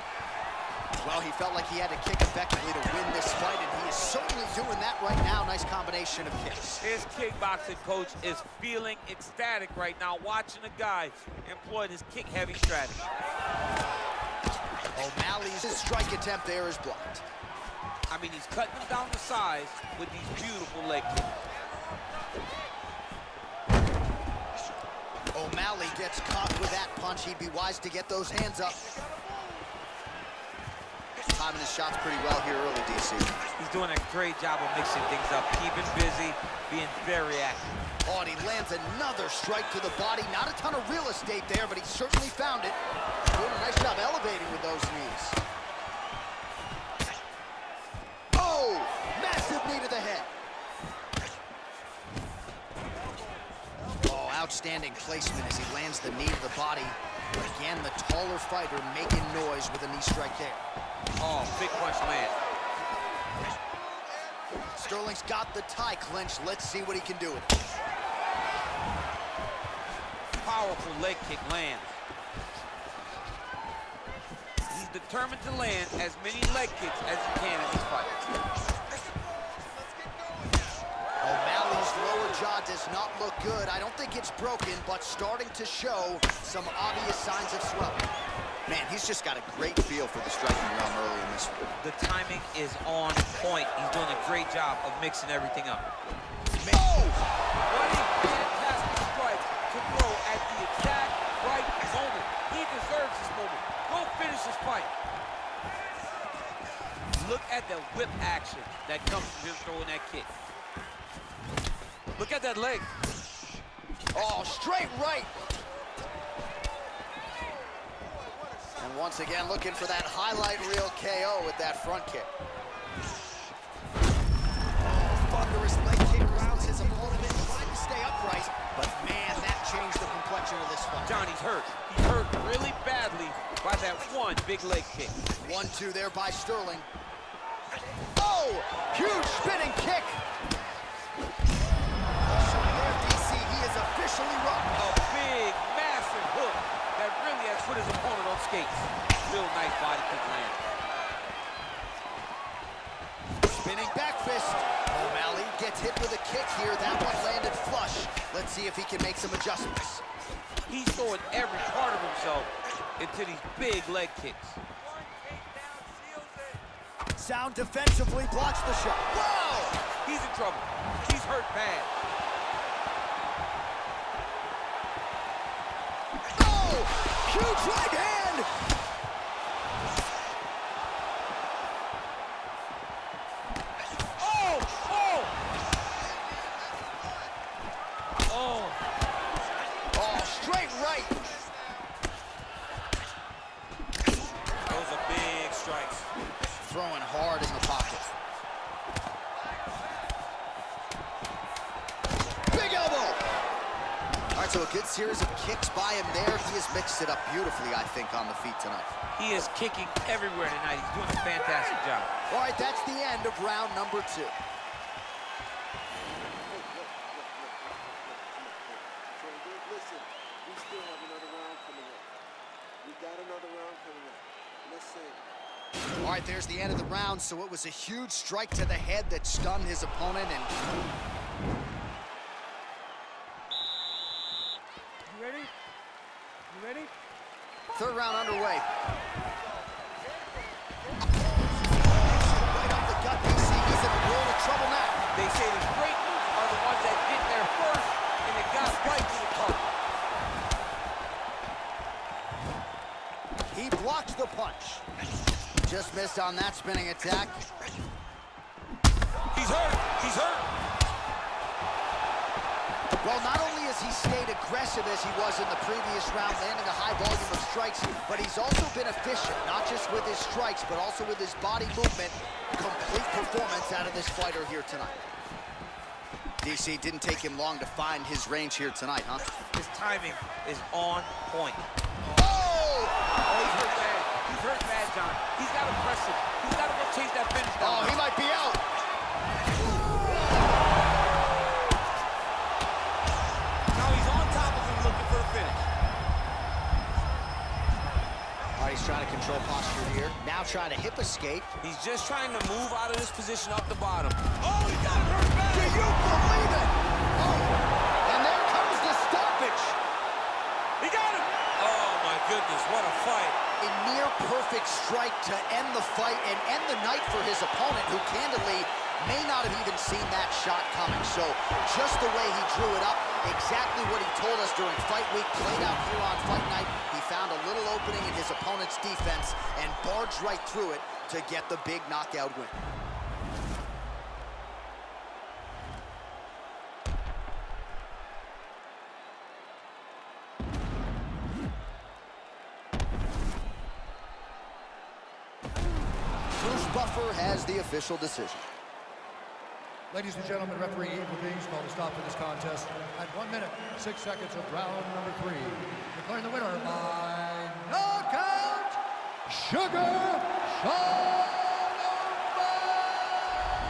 Well, he felt like he had to kick effectively to win this fight, and he is certainly doing that right now. Nice combination of kicks. His kickboxing coach is feeling ecstatic right now, watching a guy employ this kick-heavy strategy. O'Malley's strike attempt there is blocked. I mean, he's cutting them down to size with these beautiful leg kicks. O'Malley gets caught with that punch. He'd be wise to get those hands up. Timing his shots pretty well here early, DC. He's doing a great job of mixing things up, keeping busy, being very active. Oh, and he lands another strike to the body. Not a ton of real estate there, but he certainly found it. Doing a nice job elevating with those knees. Outstanding placement as he lands the knee to the body. But again, the taller fighter making noise with a knee strike there. Oh, big punch land. Sterling's got the tie clinch. Let's see what he can do with it. Powerful leg kick lands. He's determined to land as many leg kicks as he can in this fight. Jaw does not look good. I don't think it's broken, but starting to show some obvious signs of swelling. Man, he's just got a great feel for the striking realm early in this one. The timing is on point. He's doing a great job of mixing everything up. Oh! What a fantastic strike to throw at the exact right moment. He deserves this moment. Go finish this fight. Look at the whip action that comes from him throwing that kick. Look at that leg. Oh, straight right. And once again, looking for that highlight reel KO with that front kick. Oh, thunderous leg kick grounds his opponent in, trying to stay upright. But man, that changed the complexion of this fight. Johnny's hurt. He's hurt really badly by that one big leg kick. One-two there by Sterling. Oh, huge spinning kick. So there, DC, he is officially run. A big, massive hook that really has put his opponent on skates. Real nice body kick land. Spinning back fist. O'Malley gets hit with a kick here. That one landed Let's see if he can make some adjustments. He's throwing every part of himself into these big leg kicks. Sound defensively blocks the shot. Whoa! He's in trouble. He's hurt bad. Oh! Huge right hand! Throwing hard in the pocket. Big elbow! All right, so a good series of kicks by him there. He has mixed it up beautifully, I think, on the feet tonight. He is kicking everywhere tonight. He's doing a fantastic job. All right, that's the end of round number two. Listen, we still have another round coming up. We got another round coming up. Let's see. All right, there's the end of the round. So it was a huge strike to the head that stunned his opponent. And You ready? You ready? third round underway. Right off the gut, DC. He's in a world of trouble now. They say the great moves are the ones that get there first, and it got right to the target. He blocks the punch. Just missed on that spinning attack. He's hurt. He's hurt. Well, not only has he stayed aggressive as he was in the previous round, landing a high volume of strikes, but he's also been efficient, not just with his strikes, but also with his body movement. Complete performance out of this fighter here tonight. DC didn't take him long to find his range here tonight, huh? His timing is on point. Oh! Oh, he's hurt bad. He's hurt bad, John. He's got to press it. He's got to go chase that finish down. Oh, he might be out. Now he's on top of him looking for a finish. All right, he's trying to control posture here. Now trying to hip escape. He's just trying to move out of this position up the bottom. Oh, he got hurt bad. Do bad. you believe it? Oh, and there comes the stoppage. He got him. Oh, my goodness. What a fight. A near perfect strike to end the fight and end the night for his opponent, who candidly may not have even seen that shot coming. So just the way he drew it up, exactly what he told us during fight week, played out here on fight night. He found a little opening in his opponent's defense and barged right through it to get the big knockout win. The official decision. Ladies and gentlemen, referee Evil Beings called a stop to this contest at one minute, six seconds of round number three. Declaring the winner by knockout, Sugar